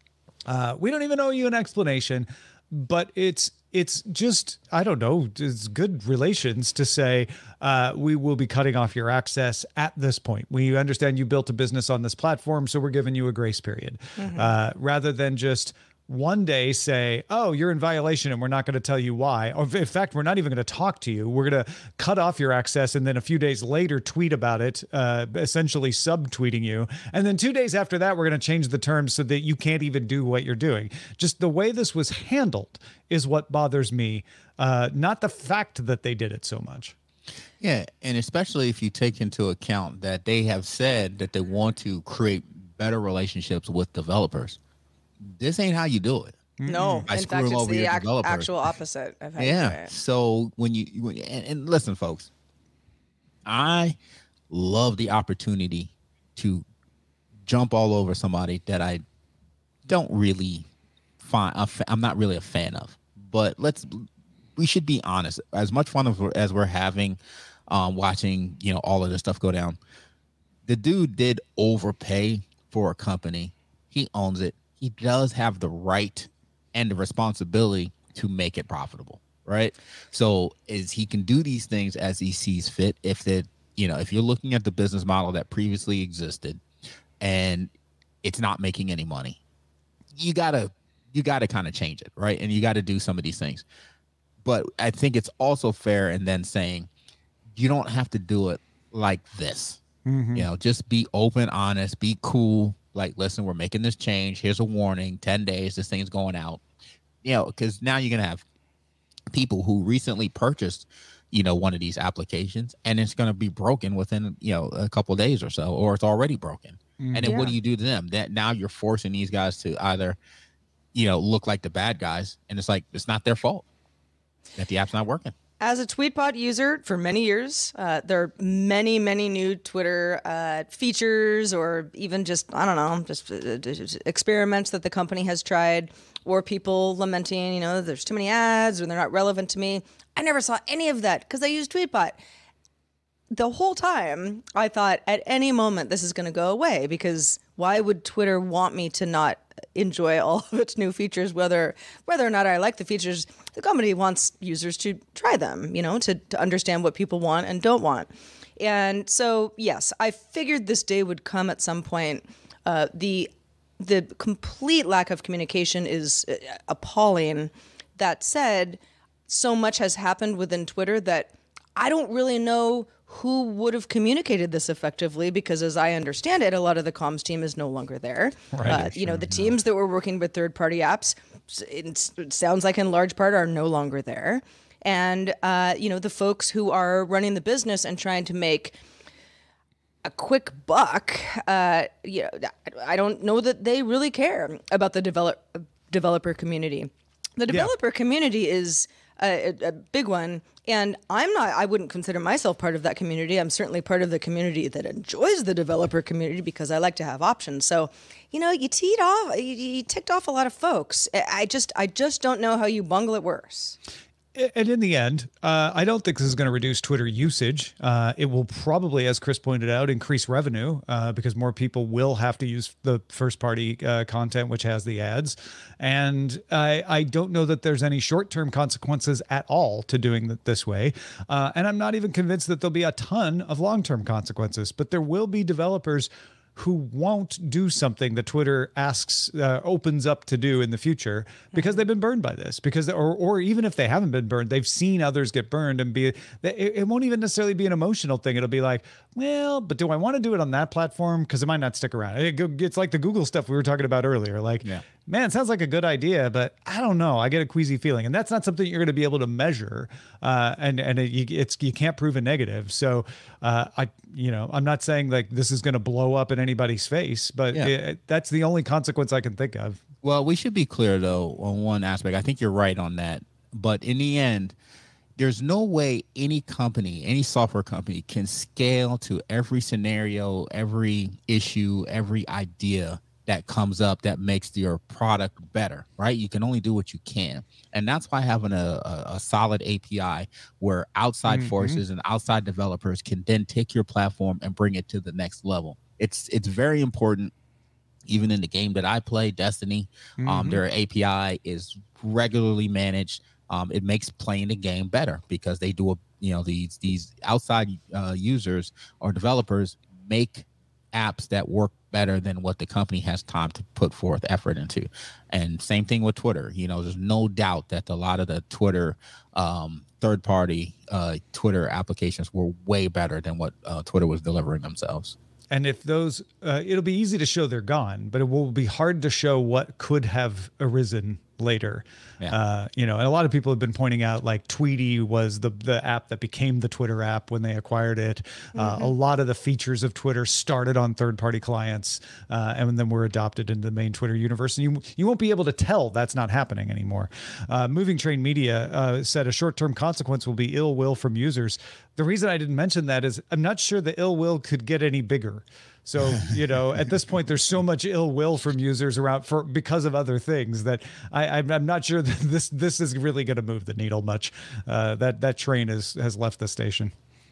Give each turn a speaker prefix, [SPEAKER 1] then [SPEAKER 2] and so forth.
[SPEAKER 1] Uh, we don't even owe you an explanation, but it's it's just I don't know. It's good relations to say uh, we will be cutting off your access at this point. We understand you built a business on this platform, so we're giving you a grace period, mm-hmm. uh, rather than just one day say, oh, you're in violation and we're not going to tell you why. Or in fact, we're not even going to talk to you. We're going to cut off your access and then a few days later tweet about it, uh, essentially subtweeting you. And then two days after that, we're going to change the terms so that you can't even do what you're doing. Just the way this was handled is what bothers me, uh, not the fact that they did it so much.
[SPEAKER 2] Yeah. And especially if you take into account that they have said that they want to create better relationships with developers this ain't how you do it.
[SPEAKER 3] No, I in fact, it's the ac- actual opposite of how
[SPEAKER 2] yeah. So when you when, and, and listen, folks, I love the opportunity to jump all over somebody that I don't really find I'm not really a fan of. But let's we should be honest. As much fun as we're having um, watching, you know, all of this stuff go down, the dude did overpay for a company. He owns it he does have the right and the responsibility to make it profitable, right? So is he can do these things as he sees fit. If that you know, if you're looking at the business model that previously existed and it's not making any money, you gotta you gotta kind of change it, right? And you got to do some of these things. But I think it's also fair and then saying you don't have to do it like this. Mm-hmm. You know, just be open, honest, be cool, like, listen, we're making this change. Here's a warning 10 days, this thing's going out. You know, because now you're going to have people who recently purchased, you know, one of these applications and it's going to be broken within, you know, a couple days or so, or it's already broken. Mm, and then yeah. what do you do to them? That now you're forcing these guys to either, you know, look like the bad guys. And it's like, it's not their fault that the app's not working.
[SPEAKER 3] As a Tweetbot user for many years, uh, there are many, many new Twitter uh, features or even just, I don't know, just, uh, just experiments that the company has tried or people lamenting, you know, there's too many ads or they're not relevant to me. I never saw any of that because I use Tweetbot. The whole time, I thought at any moment this is going to go away because why would Twitter want me to not enjoy all of its new features, whether whether or not I like the features. The company wants users to try them, you know, to, to understand what people want and don't want. And so, yes, I figured this day would come at some point. Uh, the the complete lack of communication is uh, appalling. That said, so much has happened within Twitter that I don't really know who would have communicated this effectively because as i understand it a lot of the comms team is no longer there. Right, uh, you know the teams that were working with third party apps it sounds like in large part are no longer there. And uh, you know the folks who are running the business and trying to make a quick buck uh, you know, i don't know that they really care about the develop, developer community. The developer yeah. community is a, a, big one. And I'm not, I wouldn't consider myself part of that community. I'm certainly part of the community that enjoys the developer community because I like to have options. So, you know, you teed off, you, you ticked off a lot of folks. I just, I just don't know how you bungle it worse
[SPEAKER 1] and in the end, uh, I don't think this is going to reduce Twitter usage. Uh, it will probably, as Chris pointed out, increase revenue uh, because more people will have to use the first party uh, content, which has the ads. And I, I don't know that there's any short term consequences at all to doing it this way. Uh, and I'm not even convinced that there'll be a ton of long term consequences, but there will be developers who won't do something that Twitter asks, uh, opens up to do in the future because they've been burned by this. Because, or, or even if they haven't been burned, they've seen others get burned and be, it, it won't even necessarily be an emotional thing. It'll be like, well, but do I want to do it on that platform? Because it might not stick around. It's like the Google stuff we were talking about earlier. Like, yeah man, it sounds like a good idea, but I don't know. I get a queasy feeling, and that's not something you're going to be able to measure, uh, and and it, you, it's you can't prove a negative. So, uh, I you know I'm not saying like this is going to blow up in anybody's face, but yeah. it, that's the only consequence I can think of.
[SPEAKER 2] Well, we should be clear though on one aspect. I think you're right on that, but in the end. There's no way any company, any software company can scale to every scenario, every issue, every idea that comes up that makes your product better, right? You can only do what you can. And that's why having a, a, a solid API where outside mm-hmm. forces and outside developers can then take your platform and bring it to the next level. It's it's very important. Even in the game that I play, Destiny, um, mm-hmm. um, their API is regularly managed. Um, it makes playing the game better because they do a you know these these outside uh, users or developers make apps that work better than what the company has time to put forth effort into. And same thing with Twitter. You know, there's no doubt that a lot of the Twitter um, third party uh, Twitter applications were way better than what uh, Twitter was delivering themselves.
[SPEAKER 1] And if those, uh, it'll be easy to show they're gone, but it will be hard to show what could have arisen later. Yeah. Uh, you know, and a lot of people have been pointing out like Tweetie was the the app that became the Twitter app when they acquired it. Uh, mm-hmm. a lot of the features of Twitter started on third party clients uh, and then were adopted into the main Twitter universe. And you you won't be able to tell that's not happening anymore. Uh, Moving Train Media uh, said a short term consequence will be ill will from users. The reason I didn't mention that is I'm not sure the ill will could get any bigger. So you know, at this point, there's so much ill will from users around for because of other things that I, I'm, not sure that this this is really going to move the needle much. Uh, that that train is has left the station.